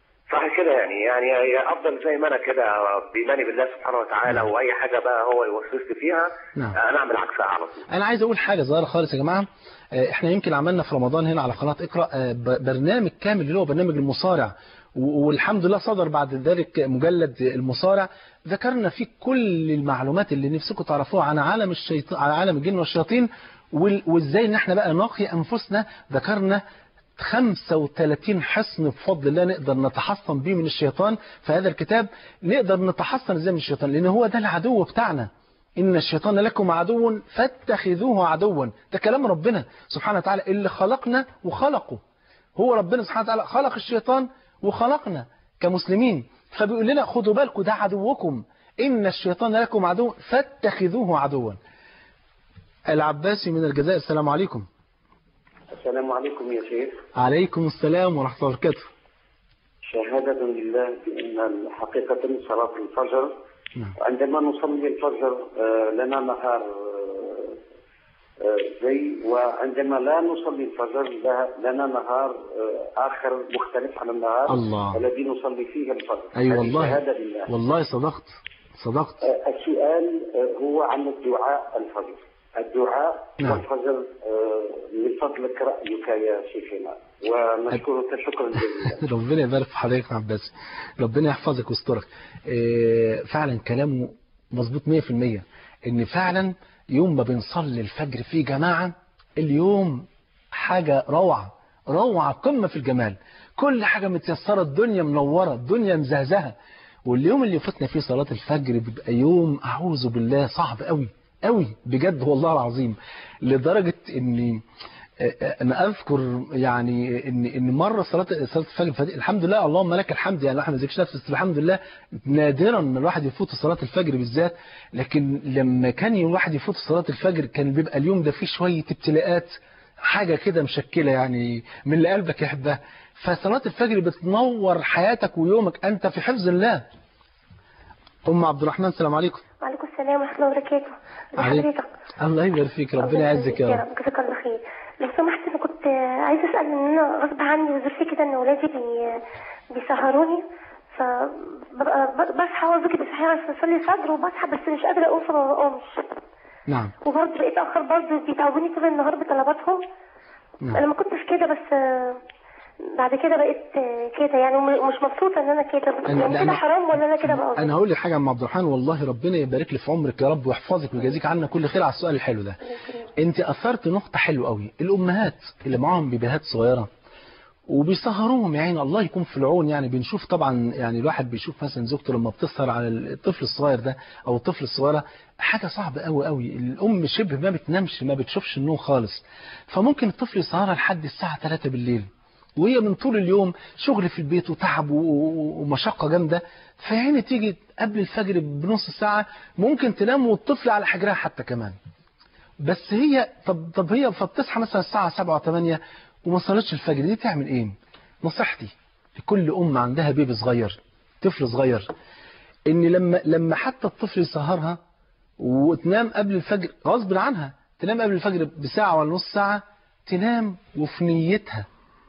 صح كده يعني يعني أفضل زي ما أنا كده بإيماني بالله سبحانه وتعالى وأي حاجة بقى هو يوسوس لي فيها نعم. آه، أنا اعمل عكسها على طول. أنا عايز أقول حاجة صغيرة خالص يا جماعة. آه، إحنا يمكن عملنا في رمضان هنا على قناة إقرأ آه، برنامج كامل اللي هو برنامج المصارع. والحمد لله صدر بعد ذلك مجلد المصارع. ذكرنا فيه كل المعلومات اللي نفسكم تعرفوها عن عالم الشيطان عن عالم الجن والشياطين وال- وإزاي إن إحنا بقى نقي أنفسنا. ذكرنا 35 حصن بفضل الله نقدر نتحصن بيه من الشيطان في هذا الكتاب نقدر نتحصن إزاي من الشيطان؟ لأن هو ده العدو بتاعنا. إن الشيطان لكم عدو فاتخذوه عدوا. ده كلام ربنا سبحانه وتعالى اللي خلقنا وخلقه. هو ربنا سبحانه وتعالى خلق الشيطان وخلقنا كمسلمين. فبيقول لنا خدوا بالكم ده عدوكم. إن الشيطان لكم عدو فاتخذوه عدوا. العباسي من الجزائر السلام عليكم. السلام عليكم يا شيخ. عليكم السلام ورحمة الله وبركاته. شهادة لله بأن حقيقة صلاة الفجر. نعم. عندما نصلي الفجر آه، لنا نهار آه، آه، زي وعندما لا نصلي الفجر لنا نهار آخر مختلف عن النهار الله. الذي نصلي فيه الفجر. أي أيوة والله. شهادة لله. والله صدقت صدقت. السؤال هو عن الدعاء الفجر. الدعاء نعم. والفجر آه، من فضلك رأيك يا شيخنا. ونشكرك شكرا جزيلا ربنا يبارك في حضرتك يا عباس. ربنا يحفظك ويسترك. إيه، فعلا كلامه مظبوط 100% إن فعلا يوم ما بنصلي الفجر في جماعة اليوم حاجة روعة روعة قمة في الجمال. كل حاجة متيسرة الدنيا منورة الدنيا مزهزهة. واليوم اللي فاتنا فيه صلاة الفجر بيبقى يوم أعوذ بالله صعب قوي. قوي بجد والله العظيم. لدرجة إني أنا أذكر يعني إن إن مرة صلاة صلاة الفجر الحمد لله اللهم لك الحمد يعني الواحد ما نفسه بس الحمد لله نادرا إن الواحد يفوت صلاة الفجر بالذات. لكن لما كان الواحد يفوت صلاة الفجر كان بيبقى اليوم ده فيه شوية ابتلاءات حاجة كده مشكلة يعني من اللي قلبك يحبها. فصلاة الفجر بتنور حياتك ويومك. أنت في حفظ الله. أم عبد الرحمن السلام عليكم. وعليكم السلام ورحمة الله وبركاته. عليك. الله يبارك فيك ربنا يعزك يا رب. جزاك الله خير. لو سمحت أنا كنت عايزة أسأل إن أنا غصب عني وظروفي كده إن ولادي بي... بيسهروني فببقى بصحى بيصحى عشان أصلي الفجر وبصحى بس مش قادرة أقوم فما بقومش. نعم. وبرضه بقيت أخر برضه بيتعبوني طول النهار بطلباتهم. نعم. أنا ما كنتش كده بس بعد كده بقيت كده يعني مش مبسوطة إن أنا كده أنا- يعني كده حرام ولا أنا كده بقى؟ أنا هقول لك حاجة يا ام عبد الرحمن والله ربنا يبارك لي في عمرك يا رب ويحفظك ويجازيك عنا كل خير على السؤال الحلو ده. أنت أثرت نقطة حلوة قوي الأمهات اللي معاهم بيبيهات صغيرة وبيسهروهم يا عيني الله يكون في العون. يعني بنشوف طبعا يعني الواحد بيشوف مثلا زوجته لما بتسهر على الطفل الصغير ده أو الطفل الصغيرة حاجة صعبة قوي قوي الأم شبه ما بتنامش ما بتشوفش النوم خالص. فممكن الطفل يسهرها لحد الساعة 3 بالليل. وهي من طول اليوم شغل في البيت وتعب ومشقة جامدة. فيعني تيجي قبل الفجر بنص ساعة ممكن تنام والطفل على حجرها حتى كمان. بس هي طب طب هي فبتصحى مثلا الساعة 7 و8 وما صلتش الفجر دي تعمل إيه؟ نصيحتي لكل أم عندها بيبي صغير طفل صغير إن لما لما حتى الطفل يسهرها وتنام قبل الفجر غصب عنها تنام قبل الفجر بساعة ولا نص ساعة تنام وفي نيتها.